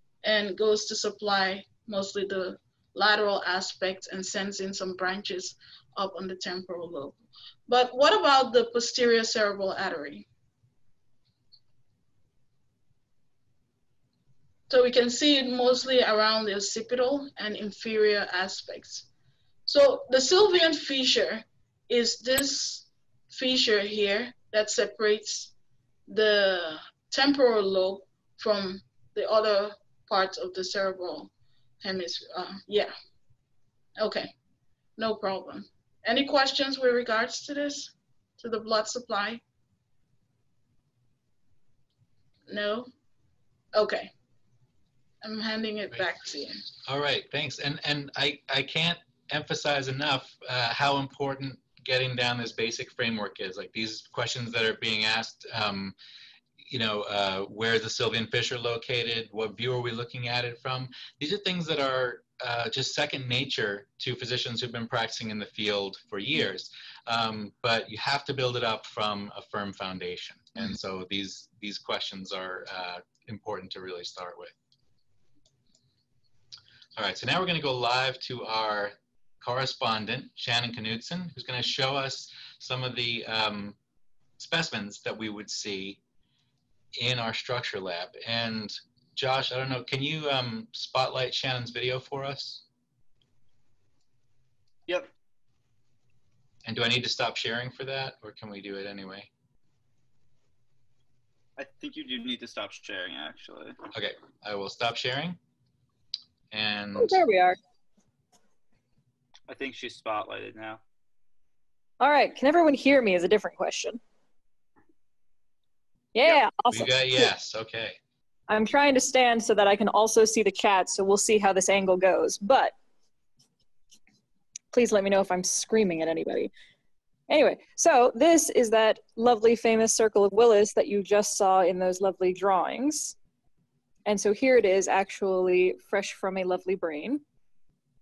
and goes to supply mostly the lateral aspect and sends in some branches up on the temporal lobe. But what about the posterior cerebral artery? So we can see it mostly around the occipital and inferior aspects. So the Sylvian fissure is this fissure here that separates the temporal lobe from the other parts of the cerebral hemisphere. Uh, yeah. Okay, no problem. Any questions with regards to this, to the blood supply? No? Okay. I'm handing it back to you. All right, thanks. And and I, I can't emphasize enough uh, how important getting down this basic framework is. Like these questions that are being asked, um, you know, uh, where the Sylvian fissure located? What view are we looking at it from? These are things that are uh, just second nature to physicians who've been practicing in the field for years. Um, but you have to build it up from a firm foundation. And so these, these questions are uh, important to really start with. All right, so now we're gonna go live to our correspondent, Shannon Knutson, who's gonna show us some of the um, specimens that we would see in our structure lab. And Josh, I don't know, can you um, spotlight Shannon's video for us? Yep. And do I need to stop sharing for that, or can we do it anyway? I think you do need to stop sharing, actually. Okay, I will stop sharing. And oh, there we are. I think she's spotlighted now. All right, can everyone hear me is a different question. Yeah, yep. awesome. We got yes, okay. I'm trying to stand so that I can also see the chat, so we'll see how this angle goes. But please let me know if I'm screaming at anybody. Anyway, so this is that lovely famous circle of Willis that you just saw in those lovely drawings. And so here it is actually fresh from a lovely brain.